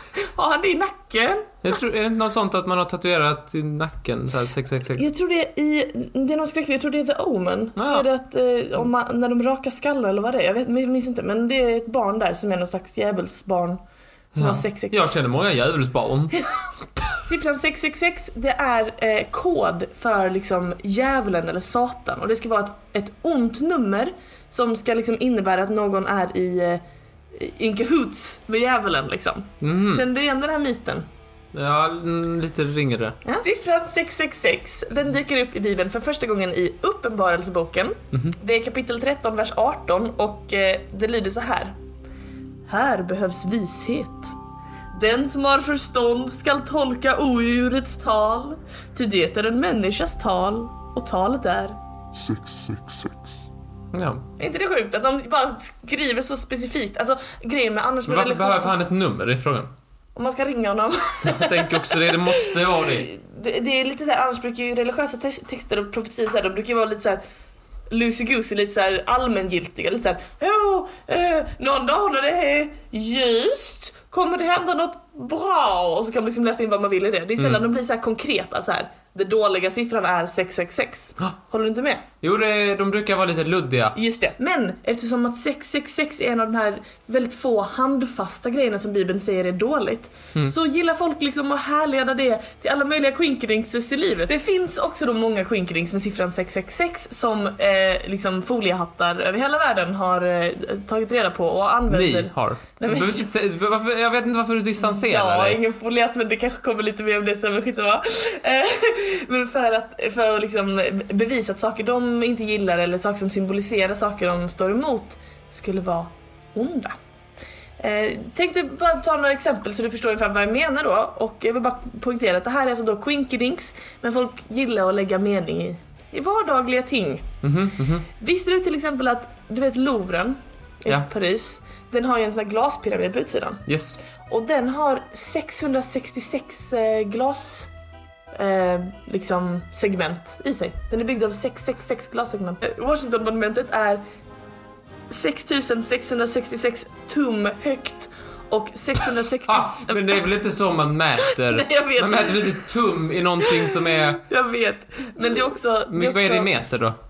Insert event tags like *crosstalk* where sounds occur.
Har han det i nacken? Jag tror, är det inte något sånt att man har tatuerat i nacken? Så här 666? Jag tror det är i, det är någon skräckfilm, jag tror det är The Omen. Så Ja. är det att eh, om man, när de rakar skallar eller vad det är, jag vet, jag minns inte. Men det är ett barn där som är någon slags djävulsbarn. Som Ja. har 666. Jag känner många djävulsbarn. Siffran 666 det är eh, kod för liksom djävulen eller satan och det ska vara ett, ett ont nummer som ska liksom innebära att någon är i eh, in cahoots med djävulen liksom. Mm. Känner du igen den här myten? Ja, mm, lite ringer det. Ja. Siffran 666, den dyker upp i Bibeln för första gången i Uppenbarelseboken. Mhm. Det är kapitel 13, vers 18 och eh, det lyder så här. Här behövs vishet. Den som har förstånd skall tolka odjurets tal, ty det är en människas tal och talet är. 666. Ja. Är inte det sjukt att de bara skriver så specifikt? Alltså grejen med annars Men med varför behöver religion, han ett nummer? i frågan. om man ska ringa honom. Jag tänker också det, det måste vara det. det, det är lite så här, annars brukar ju religiösa te- texter och profetior så här, de brukar ju vara lite så här loosey-goosey, lite så här allmängiltiga, lite så här, "Åh, eh, någon dag när det är ljust kommer det hända något bra och så kan man liksom läsa in vad man vill i det. Det är sällan de blir så här konkreta så här. Den dåliga siffran är 666. Ja. Håller du inte med? Jo, det, de brukar vara lite luddiga. Just det. Men eftersom att 666 är en av de här väldigt få handfasta grejerna som Bibeln säger är dåligt. Så gillar folk liksom att härleda det till alla möjliga quinkedings i livet. Det finns också då många quinkedings med siffran 666 som eh, liksom foliehattar över hela världen har eh, tagit reda på och använder. Ni har. Du men- behöver inte se, du behöver- varför, jag vet inte varför du distanserar Ja, dig. ingen foliat men det kanske kommer lite mer om det sen, men skitsamma. Eh, men för att, för att liksom bevisa att saker de inte gillar eller saker som symboliserar saker de står emot skulle vara onda. Eh, tänkte bara ta några exempel så du förstår ungefär vad jag menar då. Och jag vill bara poängtera att det här är alltså då quinkedinks, men folk gillar att lägga mening i, i vardagliga ting. Mhm, Visste du till exempel att, du vet Louvren i Ja. Paris, den har ju en sån här glaspyramid på utsidan. Yes. Och den har 666 eh, glas eh, liksom segment i sig. Den är byggd av 666 glassegment. Eh, Washingtonmonumentet är 6666 tum högt och 666... Ah, men det är väl inte så man *laughs* mäter? Nej, jag vet. Man mäter väl inte tum i någonting som är... Jag vet. Men det är också... Men det är vad är det också- i meter då?